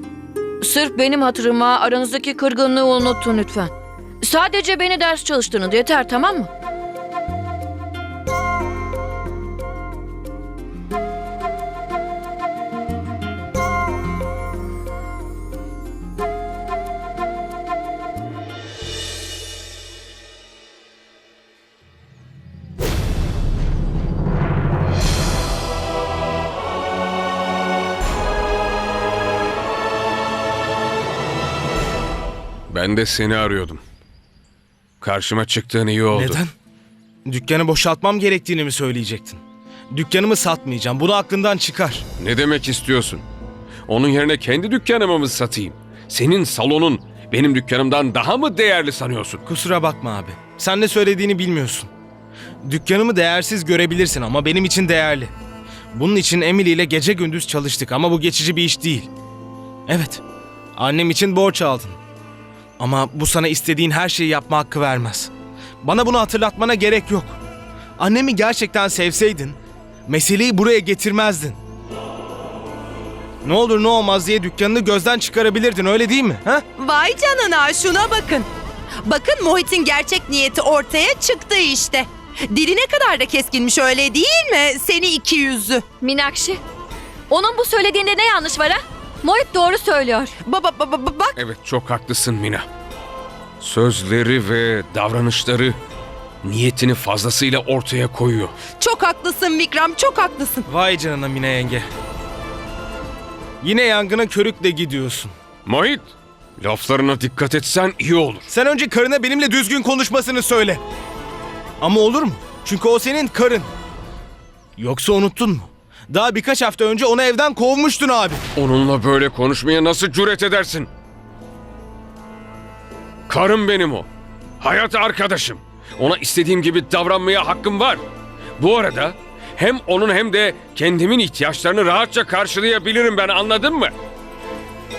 Sırf benim hatırıma aranızdaki kırgınlığı unutun lütfen. Sadece beni ders çalıştırın yeter tamam mı? Ben de seni arıyordum. Karşıma çıktığın iyi oldu. Neden? Dükkanı boşaltmam gerektiğini mi söyleyecektin? Dükkanımı satmayacağım. Bunu aklından çıkar. Ne demek istiyorsun? Onun yerine kendi dükkanımı mı satayım? Senin salonun benim dükkanımdan daha mı değerli sanıyorsun? Kusura bakma abi. Sen ne söylediğini bilmiyorsun. Dükkanımı değersiz görebilirsin ama benim için değerli. Bunun için Emily ile gece gündüz çalıştık ama bu geçici bir iş değil. Evet, annem için borç aldın. Ama bu sana istediğin her şeyi yapma hakkı vermez. Bana bunu hatırlatmana gerek yok. Annemi gerçekten sevseydin, meseleyi buraya getirmezdin. Ne olur ne olmaz diye dükkanını gözden çıkarabilirdin öyle değil mi? Ha? Vay canına şuna bakın. Bakın Mohit'in gerçek niyeti ortaya çıktı işte. Dili ne kadar da keskinmiş öyle değil mi? Seni iki yüzlü. Minakşi, onun bu söylediğinde ne yanlış var ha? Mohit doğru söylüyor. Baba baba baba bak. Evet çok haklısın Mina. Sözleri ve davranışları niyetini fazlasıyla ortaya koyuyor. Çok haklısın Vikram çok haklısın. Vay canına Mine yenge. Yine yangına körükle gidiyorsun. Mohit, laflarına dikkat etsen iyi olur. Sen önce karına benimle düzgün konuşmasını söyle. Ama olur mu? Çünkü o senin karın. Yoksa unuttun mu? Daha birkaç hafta önce onu evden kovmuştun abi. Onunla böyle konuşmaya nasıl cüret edersin? Karım benim o. Hayat arkadaşım. Ona istediğim gibi davranmaya hakkım var. Bu arada hem onun hem de kendimin ihtiyaçlarını rahatça karşılayabilirim ben anladın mı?